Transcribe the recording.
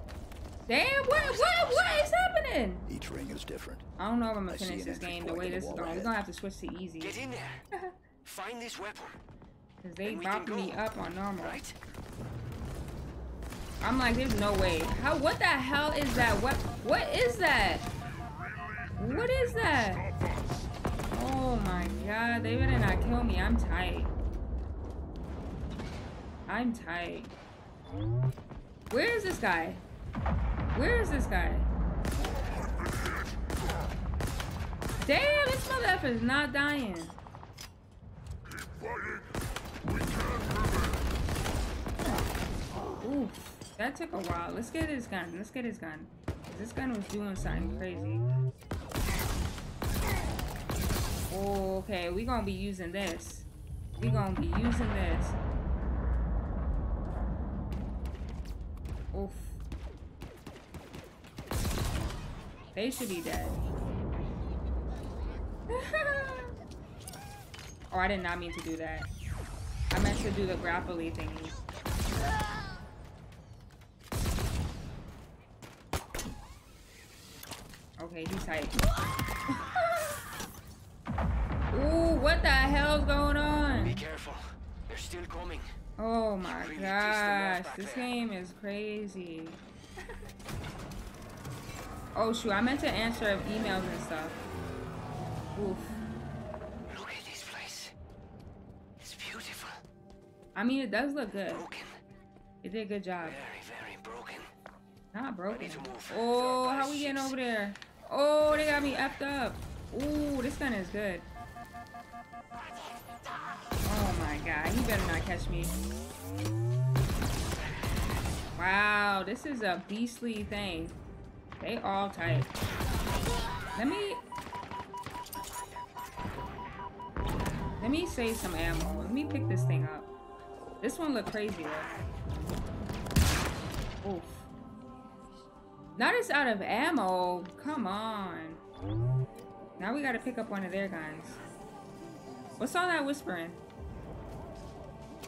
Somehow. Damn, what, what, what is happening? Each ring is different. I don't know if I'm gonna finish this game the way this is going. We're gonna have to switch to easy. Get in there. Find this weapon. Cause they Then we can bopping me up on normal. Right? I'm like, there's no way. How? What the hell is that? What? What is that? What is that? Oh my god! They better not kill me. I'm tight. I'm tight. Where is this guy? Where is this guy? Damn, this mother is not dying. Oof, that took a while. Let's get his gun. Let's get his gun. This gun was doing something crazy. Oh, okay, we gonna be using this. We gonna be using this. Oof. They should be dead. oh, I did not mean to do that. I meant to do the grapply thingy. Okay, he's tight. Ooh, what the hell's going on? Be careful. They're still coming. Oh my really pissed them off gosh, this there. game is crazy. Oh shoot, I meant to answer emails and stuff. Oof. Look at this place. It's beautiful. I mean, it does look good. Broken. It did a good job. Very, very broken. Not broken. need to move. Oh, how we getting over there? Oh, they got me effed up. Ooh, this gun is good. Oh my god, he better not catch me. Wow, this is a beastly thing. They all tight. Let me... Let me save some ammo. Let me pick this thing up. This one look crazy though. Oof. Now it's out of ammo. Come on. Now we gotta pick up one of their guns. What's all that whispering?